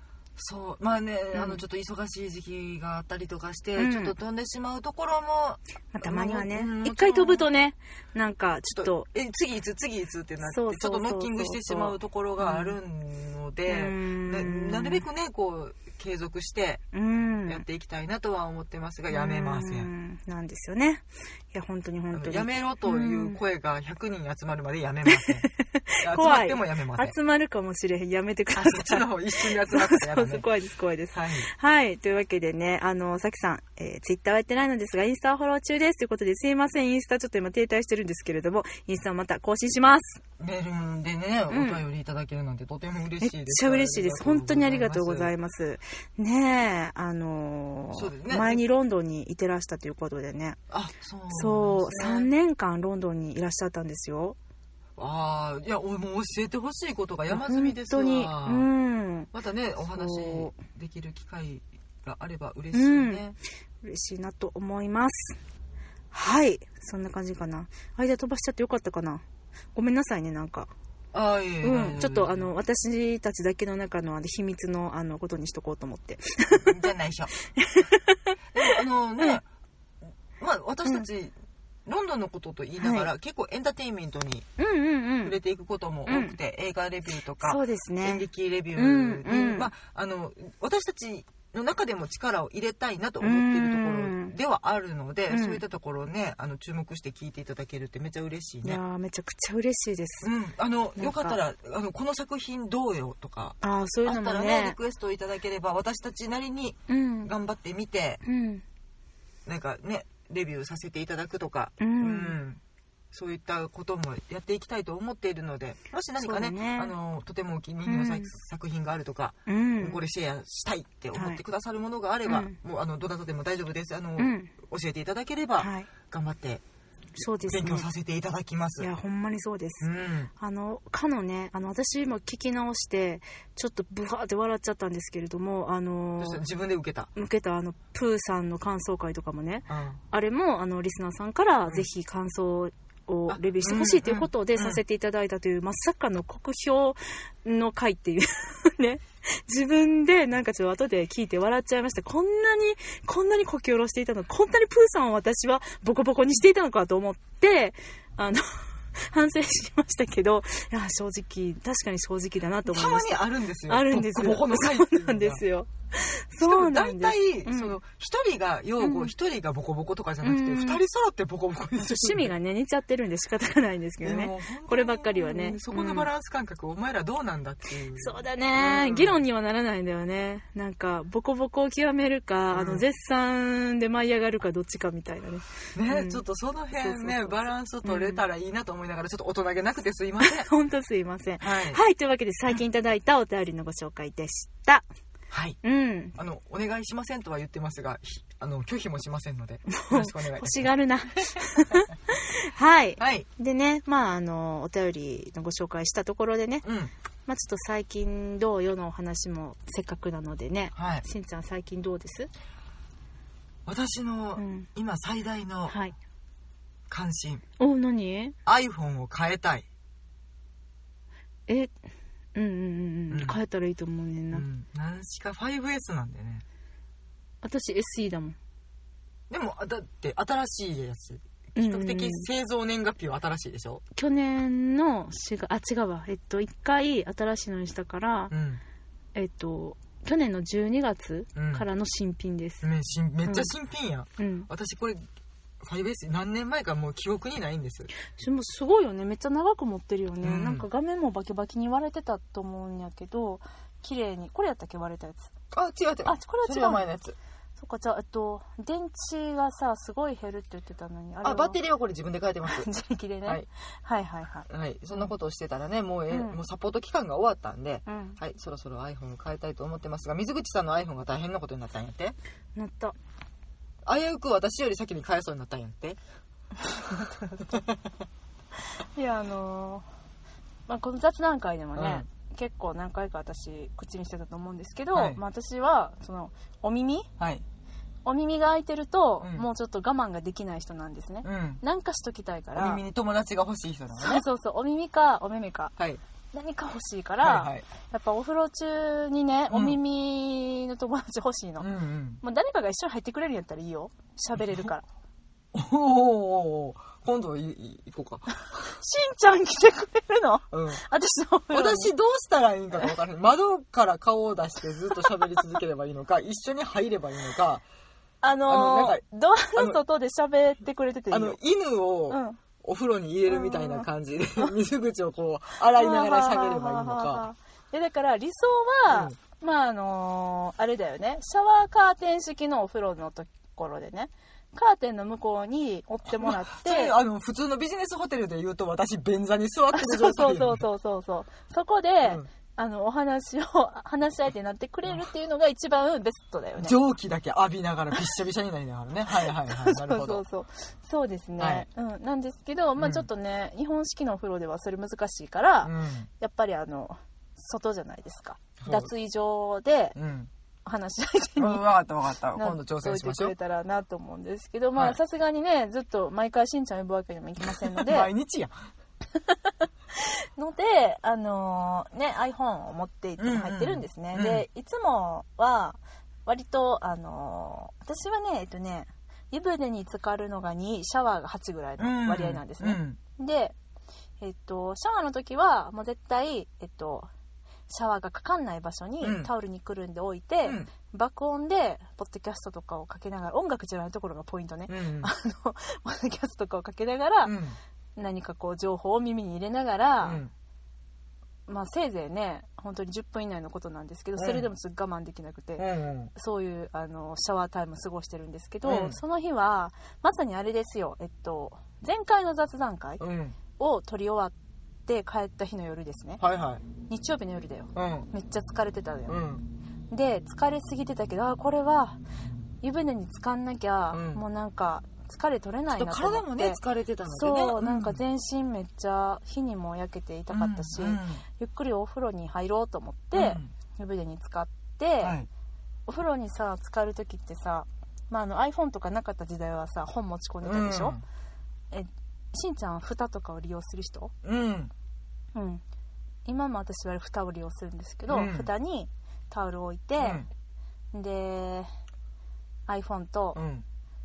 そうまあね、うんあのちょっと忙しい時期があったりとかして、うんちょっと飛んでしまうところもまあたまにはねうん一回飛ぶとねなんかちょっとえ次いつ次いつってなってそうそうちょっとノッキングしてしまそうそうそううところがあるので、うんななるべくねこう継続してうんやっていきたいなとは思ってますが、やめませ。うんんなんですよねいや本当に本当にやめろという声が100人集まるまでやめません。 集まってもやめません。集まるかもしれへんやめてくだあさそっちのい方一緒に 集そまうって やそめうませ。そうん怖いです怖いですはい。はい。というわけでね、あの、さきさん、えー、ツイッターはやってないのですが、インスタはフォロー中です。ということで、すいません。インスタちょっと今停滞してるんですけれども、インスタはまた更新します。メールでね、おうん便りいただけるなんてとても嬉めっしいです。ちゃ嬉しいです。本当にありがとうございまます。ねえ、あのーそうですね前にロンドンにいてらしたということでね、す。あ、そうなんですね。そう、3年間ロンドンにいらっしゃったんですよ。ああ、いや、俺もう教えてほしいことが山積みですわ。本当に。うん。またね、お話そできる機会があれば嬉しいね。嬉しいなと思います。はい。そんな感じかな。間飛ばしちゃってよかったかな。ごめんなさいね、なんか。ああいえいえう大丈ん。夫ちょっと、あの、私たちだけの中の、あの、秘密の、あの、ことにしとこうと思って。じゃないしょでもあのね、まあ私たち、ロンドンのことと言いながら、結構エンターテインメントにうんうんう触ん。れていくことも多くて、映画レビューとかそうです演ね。劇レビューに、うんうんまあ、あの私たちの中でも力を入れたいなと思っているところではあるので、うんそういったところをねあの注目して聞いていただけるってめちゃ嬉しいいやね。ー、めちゃくちゃ嬉しいです。うん、あのかよかったらあのこの作品どうよとかああ、そういあうのったもらねリね。クエストをいただければ私たちなりにうん。頑張ってみてうん。なんかねレビューさせていただくとか、うんそういったこともやっていきたいと思っているのでもし何かねそうだねあのとてもお気に入りの作,、うん作品があるとか、うん。これシェアしたいって思はっいてくださるものがあれば、うんもうあのどなたでも大丈夫ですあの、うん。教えていただければはい。頑張ってそうです勉ね強。させていただきます。いや、ほんまにそうです。うんあの、かのね、あの、私も聞き直して、ちょっとブハーって笑っちゃったんですけれども、あのそし、たら自分で受けた、受けたあの、プーさんの感想会とかもね、うんあれも、あの、リスナーさんから、ぜひ感想をレビューしてほしいということでうんうんさせていただいたという、まさかの酷評の会っていう ね、自分でなんかちょっと後で聞いて笑っちゃいました。こんなに、こんなにこき下ろしていたの、こんなにプーさんを私はボコボコにしていたのかと思って、あの、 反省しましたけど、いや、正直、確かに正直だなと思いたまましにた。あるんですよ。あるんですよ。ボコボコの回っそていううのがなんですよ。しかそうもな大んです。体、うんその、一人が用う語、ん一人がボコボコとかじゃなくて、う二、ん人揃ってボコボコにすちょる。っと趣味がね、似ちゃってるんで仕方がないんですけどでねも。本当にこればっかりはねそこのバランス感覚、お前らどうなんだっていう。そうだね、うん議論にはならないんだよねなんかボコボコを極めるか、うんあの絶賛で舞い上がるかどっちかみたい なねね、うんちょっとその辺ねそうそうそうそうバランス取れたらいいなと思いながら、ちょっと大人げなくてすいません。ほんとすいませんはい。はいというわけで最近いただいたお便りのご紹介でしたはい。うんあの、お願いしませんとは言ってますが、ひあの、拒否もしま せんので、よろしくお願い欲いたします。しがる なはいはい。でねまああのお便りのご紹介したところでね、うん。まあ、ちょっと最近どうよのお話もせっかくなのでねはい。しんちゃん最近どうです私うの、ん今最大のはい関心、お何 iPhone を変えたい。えうんうんうんううんん変えたらいいと思うねんうな、ん。何しか 5S なんでね。私 SE だもんでもあだって新しいやつうん比較的製造年月日は新しいでしょ、去年の4月あ違うわえっと1回新しいのにしたから、うんえっと去年の12月うんからの新品ですめ新めっちゃ新品や、ん、うん、私これ 5S 何年前かもう記憶にないんですでもすごいよねめっちゃ長く持ってるよね、うんなんか画面もバキバキに割れてたと思うんやけど綺麗にこれやったっけ割れたやつあ違う違うあこれは違うそれは前のやつそっかじゃあえっと電池がさすごい減るって言ってたのにああバッテリリーはこれ自分で変えてます 自力でね、はい、はいはいはいはい、そんなことをしてたらねもう,、えうんもうサポート期間が終わったんでうんはいそろそろ iPhone を変えたいと思ってますが水口さんの iPhone が大変なことになったんやってなった危うく私より先に変えそうになったんやっていやあのーまあ、この雑談会でもね、結構何回か私口にしてたと思うんですけど、はいまあ、私はそのお耳はいお耳が開いてると、うんもうちょっと我慢ができない人なんですね、うんなんかしときたいかおら耳に友達が欲しい人なのそうねそうそうお耳かお目目かはい何か欲しいから、はいはいやっぱお風呂中にねうんお耳の友達欲しいの、うんうんもう誰かが一緒に入ってくれるんやったらいいよ喋れるからおーおーおー今度いい行こうか、しんちゃん来てくれるのうん、私のお風呂に 私どうしたらいいんかが分からない窓から顔を出してずっと喋り続ければいい のか一緒に入ればいいのかあのーあのなんかドアの外で喋ってくれてていいあよの犬をうんお風呂に入れるみたいな感じで水口をこう洗いながら喋ればいいのか。いやだから理想は、まああのーあれだよねシャワーカーテン式のお風呂のところでねカーテンの向こうに追ってもらっそれてあの普通のビジネスホテルで言うと私便座に座ってるそ状うそう態そううそうそうそうそこで、んあのお話を話し相手になってくれるっていうのが一番ベストだよね蒸気だけ浴びながらびっしゃびしゃになりながらねはいは いはいなるそうほそどうそうそうですね、はいうん、なんですけど、まあ、ちょっとね、日本式のお風呂ではそれ難しいから、うんやっぱりあの外じゃないですかそう脱衣場でうんお話し相手うにんわかったわかったな今度挑戦しましょ解ういてくれたらなと思うんですけどまはあいさすがにねずっと毎回しんちゃん呼ぶわけにもいきません ので毎日やのであのーね iPhone を持っていつも入ってるんですね、うんうんでいつもは割とあのー私はねえっとね湯船に浸かるのが2シャワーが8ぐらいの割合なんですね、うんで、えっと、シャワーの時はもう絶対、えっと、シャワーがかかんない場所にうんタオルにくるんでおいて、うん爆音でポッドキャストとかをかけながら音楽じゃないところがポイントね、う んうんあのポッドキャストとかをかけながら、うん何かこう情報を耳に入れながら、まあ、せいぜいね本当に10分以内のことなんですけどうんそれでもちょっと我慢できなくて、うんうんそういうあのシャワータイム過ごしてるんですけど、うんその日はまさにあれですよ、えっと、前回の雑談会うんを撮り終わって帰った日の夜ですねはいはい日曜日の夜だようんめっちゃ疲れてたのうよ、んで疲れすぎてたけどあこれは湯船に浸かんなきゃ、うんもうなんか疲れ取れないなと思体ってもね疲れてたのでねそう、なんか全身めっちゃ火にも焼けて痛かったし、うんうんゆっくりお風呂に入ろうと思って、湯船に浸かって、うんはいお風呂にさ浸かる時ってさ、まあ、あの iPhone とかなかった時代はさ本持ち込んでたでしょ、しんちゃんは蓋とかを利用する人うんうんうん今も私は蓋を利用するんですけど、うん蓋にタオルを置いて、で iPhone とうん